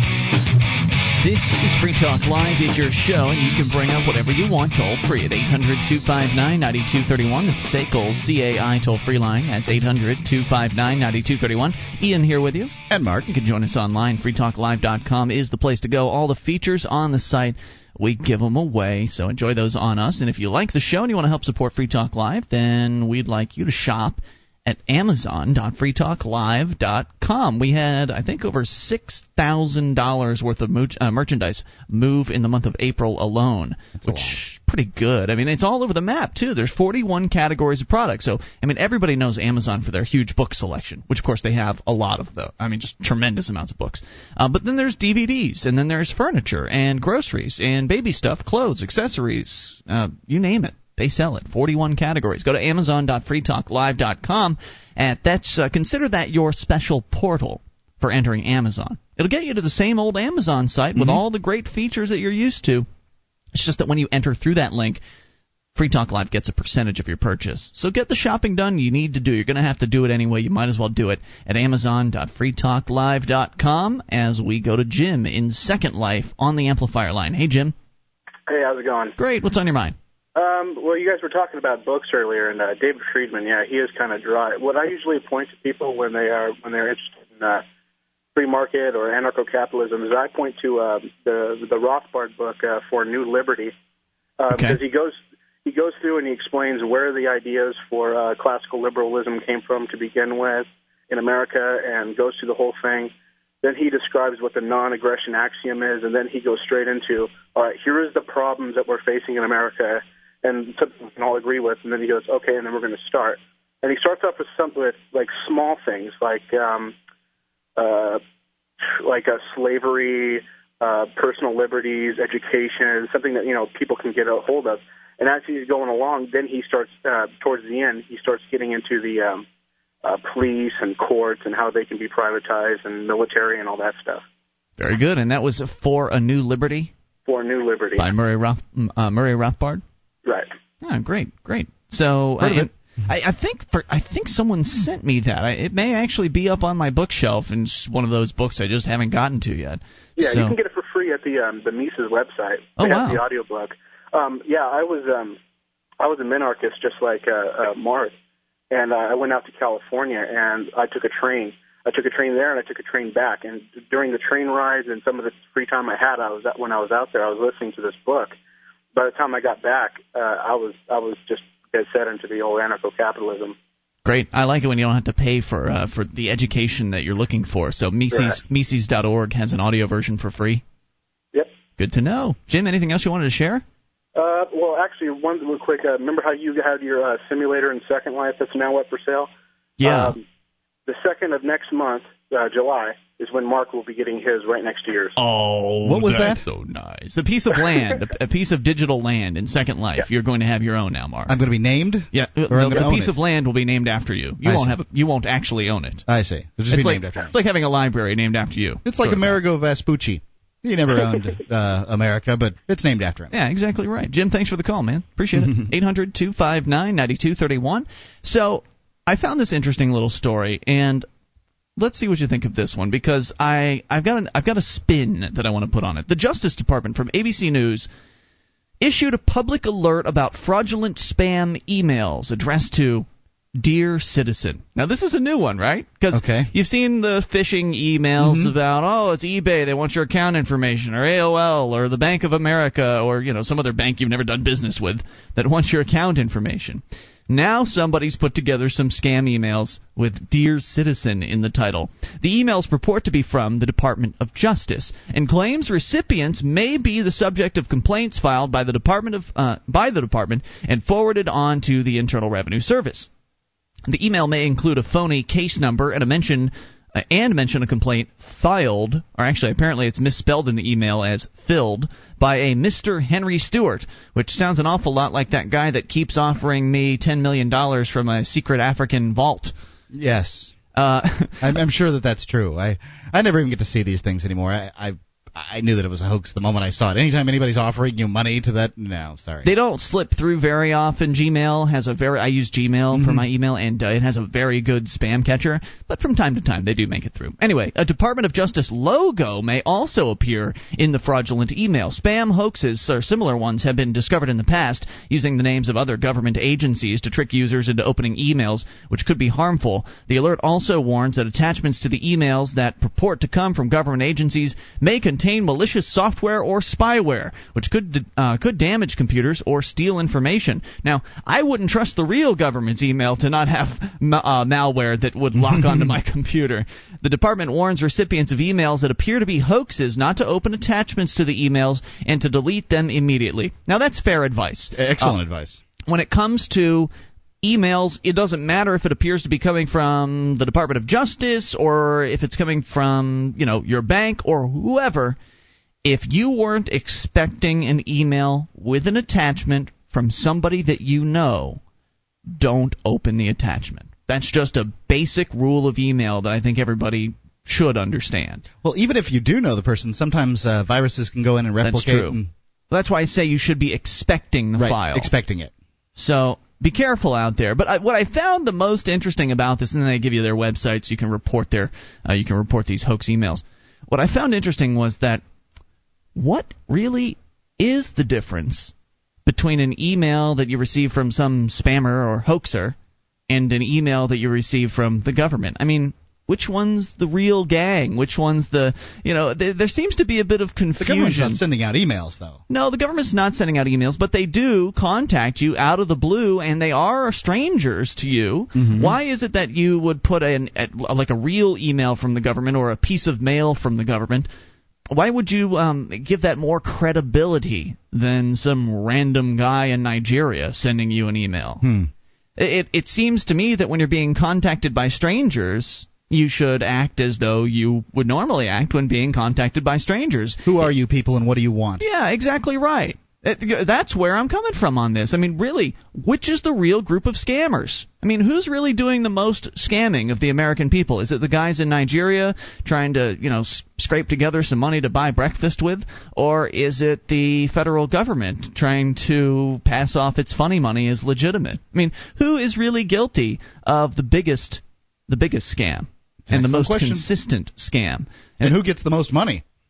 This is Free Talk Live. It's your show, and you can bring up whatever you want toll free at 800 259 9231. The SACL CAI toll free line. That's 800 259 9231. Ian here with you. And Mark. You can join us online. FreeTalkLive.com is the place to go. All the features on the site. We give them away, so enjoy those on us. And if you like the show and you want to help support Free Talk Live, then we'd like you to shop at amazon.freetalklive.com. We had, I think, over $6,000 worth of mo- uh, merchandise move in the month of April alone, That's which is pretty good. I mean, it's all over the map, too. There's 41 categories of products. So, I mean, everybody knows Amazon for their huge book selection, which, of course, they have a lot of, though. I mean, just tremendous amounts of books. Uh, but then there's DVDs, and then there's furniture, and groceries, and baby stuff, clothes, accessories, uh, you name it. They sell it. 41 categories. Go to amazon.freetalklive.com. And that's uh, consider that your special portal for entering Amazon. It'll get you to the same old Amazon site with all the great features that you're used to. It's just that when you enter through that link, Free Talk Live gets a percentage of your purchase. So get the shopping done you need to do. You're going to have to do it anyway. You might as well do it at amazon.freetalklive.com as we go to Jim in Second Life on the amplifier line. Hey, Jim. Hey, how's it going? Great. What's on your mind? Um, well, you guys were talking about books earlier, and uh, David Friedman, yeah, he is kind of dry. What I usually point to people when they are when they're interested in uh, free market or anarcho-capitalism is I point to uh, the the Rothbard book uh, for New Liberty uh, Okay. because he goes he goes through and he explains where the ideas for uh, classical liberalism came from to begin with in America, and goes through the whole thing. Then he describes what the non-aggression axiom is, and then he goes straight into, all right, here is the problems that we're facing in America, and something we can all agree with. And then he goes, okay, and then we're going to start. And he starts off with something with like small things, like um, uh, like uh, slavery, uh, personal liberties, education, something that you know people can get a hold of. And as he's going along, then he starts uh, towards the end. He starts getting into the um, uh, police and courts and how they can be privatized and military and all that stuff Very good. And that was For a New Liberty for New Liberty. by Murray, Roth, uh, Murray Rothbard. Right. Ah, great, great. So I. I, I think for, I think someone sent me that. I, it may actually be up on my bookshelf and it's one of those books I just haven't gotten to yet. Yeah, so, you can get it for free at the um, the Mises website. Oh, they wow. have the audiobook. Um, yeah, I was um, I was a minarchist just like uh, uh, Mark, and uh, I went out to California and I took a train. I took a train there and I took a train back. And during the train rides and some of the free time I had, I was at, when I was out there, I was listening to this book. By the time I got back, uh, I was I was just dead set into the old anarcho-capitalism. Great. I like it when you don't have to pay for uh, for the education that you're looking for. So Mises Mises.org has an audio version for free. Yep. Good to know. Jim, anything else you wanted to share? Uh, well, actually, one real quick. Uh, remember how you had your uh, simulator in Second Life that's now up for sale? Yeah. Um, the second of next month, uh, July, is when Mark will be getting his right next to yours. Oh, What was that's that? so nice. A piece of land, a, a piece of digital land in Second Life. You're going to have your own now, Mark. I'm going to be named. yeah, Or no, gonna the piece it. of land will be named after you. You I won't see. have a, you won't actually own it. I see. It'll just It's be like named after me. it's like having a library named after you. It's like Sort of. Amerigo Vespucci. He never owned uh, America, but it's named after him. Yeah, exactly right. Jim, thanks for the call, man. Appreciate it. 800 259 9231. So, I found this interesting little story, and let's see what you think of this one because I, I've, got an, I've got a spin that I want to put on it. The Justice Department from ABC News issued a public alert about fraudulent spam emails addressed to Dear Citizen. Now, this is a new one, right? Because Okay. you've seen the phishing emails mm-hmm. about, oh, it's eBay, they want your account information, or AOL, or the Bank of America, or, you know, some other bank you've never done business with that wants your account information. Now somebody's put together some scam emails with Dear Citizen in the title. The emails purport to be from the Department of Justice and claims recipients may be the subject of complaints filed by the Department of uh, by the department and forwarded on to the Internal Revenue Service. The email may include a phony case number and a mention and mention a complaint filed, or actually apparently it's misspelled in the email as filled by a Mr. Henry Stewart, which sounds an awful lot like that guy that keeps offering me 10 million dollars from a secret African vault. Yes. Uh, I'm, I'm sure that that's true. I I never even get to see these things anymore. I, I I knew that it was a hoax the moment I saw it. Anytime anybody's offering you money to that, no, sorry. They don't slip through very often. Gmail has a very I use Gmail mm-hmm. for my email, and uh, it has a very good spam catcher. But from time to time, they do make it through. Anyway, a Department of Justice logo may also appear in the fraudulent email. Spam hoaxes or similar ones have been discovered in the past using the names of other government agencies to trick users into opening emails, which could be harmful. The alert also warns that attachments to the emails that purport to come from government agencies may contain malicious software or spyware, which could uh, could damage computers or steal information. Now, I wouldn't trust the real government's email to not have uh, malware that would lock onto my computer. The department warns recipients of emails that appear to be hoaxes not to open attachments to the emails and to delete them immediately. Now, that's fair advice. Excellent uh, advice. When it comes to emails, it doesn't matter if it appears to be coming from the Department of Justice or if it's coming from, you know, your bank or whoever. If you weren't expecting an email with an attachment from somebody that you know, don't open the attachment. That's just a basic rule of email that I think everybody should understand. Well, even if you do know the person, sometimes uh, viruses can go in and replicate. That's true. And... That's why I say you should be expecting the right, file. Expecting it. So be careful out there. But I, what I found the most interesting about this, and then they give you their websites, you can report their, uh, you can report these hoax emails. What I found interesting was that what really is the difference between an email that you receive from some spammer or hoaxer and an email that you receive from the government? I mean, which one's the real gang? Which one's the you know? Th- there seems to be a bit of confusion. The government's not sending out emails, though. No, the government's not sending out emails, but they do contact you out of the blue, and they are strangers to you. Mm-hmm. Why is it that you would put an like a real email from the government or a piece of mail from the government? Why would you um, give that more credibility than some random guy in Nigeria sending you an email? Hmm. It, it seems to me that when you're being contacted by strangers, you should act as though you would normally act when being contacted by strangers. Who are you people and what do you want? Yeah, exactly right. Uh, that's where I'm coming from on this. I mean, really, which is the real group of scammers? I mean, who's really doing the most scamming of the American people? Is it the guys in Nigeria trying to, you know, scrape together some money to buy breakfast with, or is it the federal government trying to pass off its funny money as legitimate? I mean, who is really guilty of the biggest the biggest scam? And the most question. consistent scam. And, and who gets the most money?